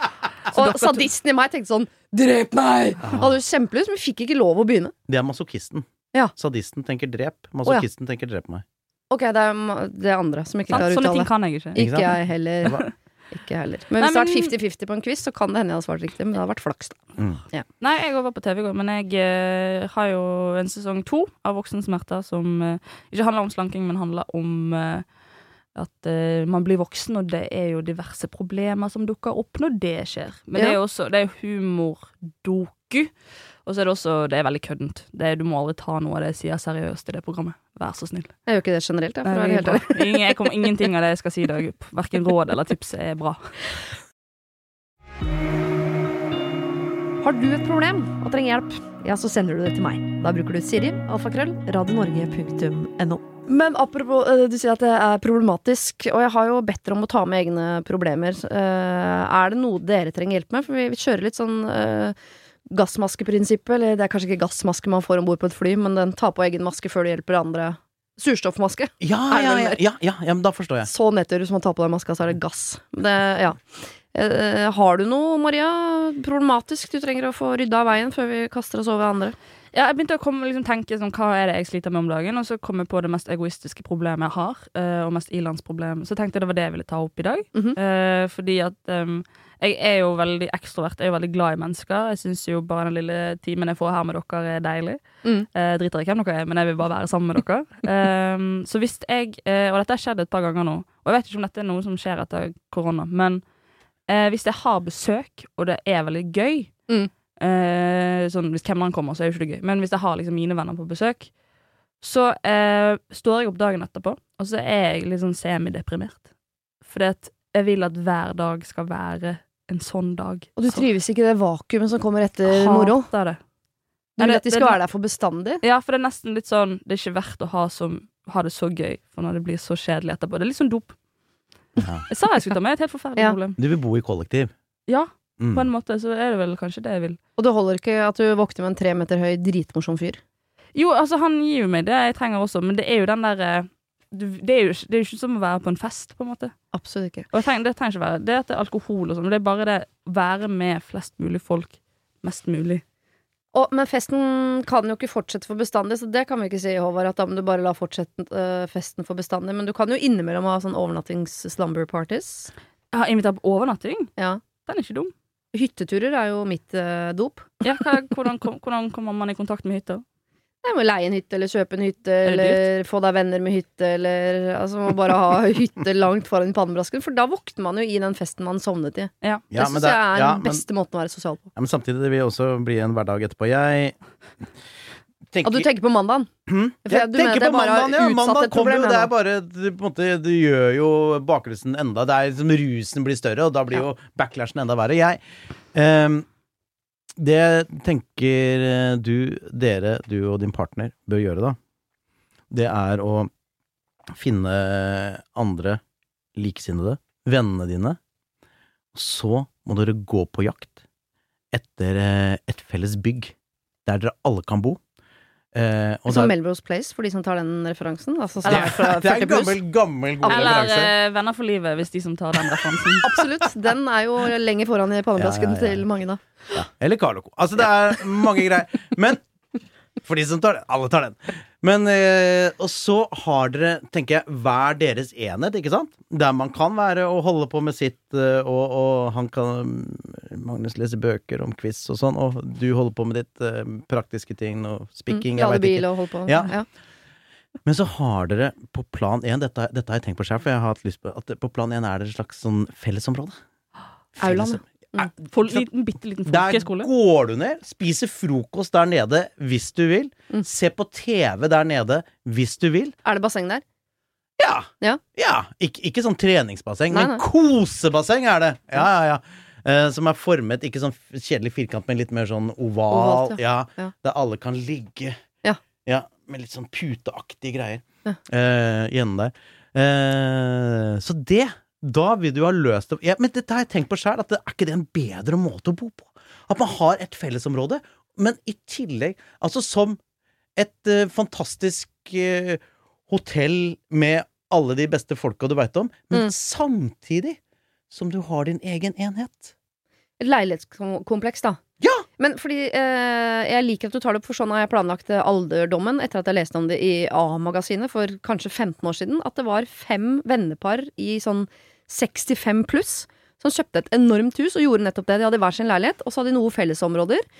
og sadisten i meg tenkte sånn Drep meg! Ah. Jeg hadde jo kjempelyst, men fikk ikke lov å begynne. Det er masochisten. Ja. Sadisten tenker drep, masochisten tenker drep meg. Ok, det er ma- det andre som ikke Sant? klarer å Sånne uttale. ting kan jeg ikke. Ikke Ikke sant? jeg heller. Hva? Ikke jeg heller. Men Nei, hvis det hadde men- vært 50-50 på en quiz, så kan det hende jeg hadde svart riktig, men det hadde vært flaks, da. Nei, jeg var på TV i går, men jeg eh, har jo en sesong to av Voksensmerter som eh, ikke handler om slanking, men handler om eh, at eh, man blir voksen, og det er jo diverse problemer som dukker opp når det skjer. Men det er jo også det er jo humordoku, og så er det også Det er veldig køddent. Det er- Du må aldri ta noe av det jeg sier seriøst i det programmet. Vær så snill. Jeg gjør ikke det generelt, jeg, for å være helt ærlig. Ingen- jeg kommer, ingenting av det jeg skal si i dag, verken råd eller tips, er bra. Har du et problem og trenger hjelp, ja, så sender du det til meg. Da bruker du Siri, alfakrøll, radionorge.no. Men apropos, eh, du sier at det er problematisk, og jeg har jo bedt dere om å ta med egne problemer. Eh, Er det noe dere trenger hjelp med? For vi vi kjører litt sånn eh, gassmaskeprinsippet, eller det er kanskje ikke gassmaske man får om bord på et fly, men den tar på egen maske før du hjelper andre. Surstoffmaske. Ja, Er det ja, noe ja, mer? ja, ja, ja, men da forstår jeg. Så nedtur som å ta på deg maska, så er det gass. Det, ja. Eh, har du noe, Maria, problematisk du trenger å få rydda av veien før vi kaster oss over andre? Ja, jeg begynte å komme, liksom, tenke sånn, hva er det jeg sliter med om dagen, og så kom jeg på det mest egoistiske problemet jeg har, eh, og mest ilandsproblem. Så tenkte jeg det var det jeg ville ta opp i dag. Mhm. Eh, fordi at em, Jeg er jo veldig ekstrovert. Jeg er jo veldig glad i mennesker. Jeg syns jo bare den lille timen jeg får her med dere, er deilig. Mm. Eh, driter i hvem dere er, men jeg vil bare være sammen med dere. Ehm, så hvis jeg eh, Og dette har skjedd et par ganger nå, og jeg vet ikke om dette er noe som skjer etter korona, men eh, hvis jeg har besøk, og det er veldig gøy Mm. eh, sånn, Hvis kemneren kommer, så er jo ikke det gøy, men hvis jeg har liksom mine venner på besøk, så eh, står jeg opp dagen etterpå, og så er jeg litt sånn semideprimert. Fordi at jeg vil at hver dag skal være en sånn dag. Og du trives ikke i det vakuumet som kommer etter Hater moro? det. Du vil Nei, det- at de det- skal være der for bestandig? Ja, for det er nesten litt sånn Det er ikke verdt å ha, som, ha det så gøy For når det blir så kjedelig etterpå Det er litt sånn dop Ja. Jeg sa jeg skulle ta med et helt forferdelig Ja. problem Du vil bo i kollektiv. Ja, Mm. på en måte så er det vel kanskje det jeg vil Og det holder ikke at du våkner med en tre meter høy dritmorsom fyr? Jo, altså han gir jo meg det jeg trenger også Men det er jo den der eh, du- Det er jo, ikke- det er jo ikke som å være på en fest på en måte Absolutt ikke. Og jeg trenger, det trenger ikke være Det er at det er alkohol og sånn men Det er bare det å være med flest mulig folk Mest mulig Og, men festen kan jo ikke fortsette for bestandig, så det kan vi ikke si, Håvard. At da må du bare la fortsette øh, festen for bestandig. Men du kan jo innimellom ha sånn overnattings-slumber parties. Jeg har invitert på overnatting Ja. Den er ikke dum Hytteturer er jo mitt øh, dop. ja, hva, hvordan, kom- hvordan kommer man i kontakt med hytter? Jeg må leie en hytte, eller kjøpe en hytte, Er det eller få deg venner med hytte, eller altså må bare ha hytte langt foran pannebrasken. For da våkner man jo i den festen man sovnet i. Ja, det men syns jeg er ja, den men- beste måten å være sosial på. Ja, men samtidig, det vil også bli en hverdag etterpå. Jeg Og du tenker på mandagen. Hmm? For Jeg du mener tenker det på bare har mandagen, ja. utsatt Mandag et kommer jo, problem, det ja, er bare du, på en måte, Det gjør jo bakelsen enda Det er liksom rusen blir større, og da blir jo backlashen enda verre. Jeg ehm, Det tenker eh, du, dere, du og din partner bør gjøre, da, det er å finne andre likesinnede, vennene dine, så må dere gå på jakt etter eh, et felles bygg der dere alle kan bo. Eh, og Som liksom der- Melrose Place, for de som tar den referansen. Altså, som det, er fra er- det er 40 en pluss. gammel, gammel god Eller referanse. eh, venner for livet Hvis de som tar den referansen Absolutt. Den er jo lenger foran i pannebrasken Ja, ja, ja. til mange, da. Ja. Eller Carlo Co. Altså, det er mange greier. Men for de som tar den. Alle tar den. Men, eh, og så har dere, tenker jeg, hver deres enhet, ikke sant? Der man kan være og holde på med sitt, eh, og, og han kan Magnus leser bøker om quiz og sånn, og du holder på med ditt eh, praktiske ting og spikking, Ja, jeg det veit ikke. bil Mm, og holdt på. Ja. Ja. Men så har dere på plan 1 dette, dette har jeg tenkt på selv, for jeg har hatt lyst på at det- på plan 1 er det et slags sånn fellesområde. Aulaen. Felles- Fol liten, bitte liten Der folkeskole. går du ned, spiser frokost der nede hvis du vil. Mm. Se på TV der nede hvis du vil. Er det basseng der? Ja! Ja. Ikke, ikke sånn treningsbasseng, Nei, nei. men kosebasseng er det! Ja, ja, ja. Eh, som er formet, ikke sånn f- kjedelig firkant, men litt mer sånn oval. Ovalt, ja. Ja. Der alle kan ligge. Ja. med litt sånn puteaktige greier Ja. eh, igjen der. Eh, så det Da vil du ha løst det. Ja, men dette har jeg tenkt på sjøl, at det, er ikke det en bedre måte å bo på? At man har et fellesområde, men i tillegg Altså som et eh, fantastisk eh, hotell med alle de beste folka du veit om, men Mm. samtidig som du har din egen enhet. Et leilighetskompleks, da. Ja! Men fordi eh, jeg liker at du tar det opp, for sånn har jeg planlagt eh, alderdommen etter at jeg leste om det i A-magasinet for kanskje 15 år siden. At det var fem vennepar i sånn 65 pluss som kjøpte et enormt hus og gjorde nettopp det. De hadde hver sin leilighet, og så hadde de noen fellesområder.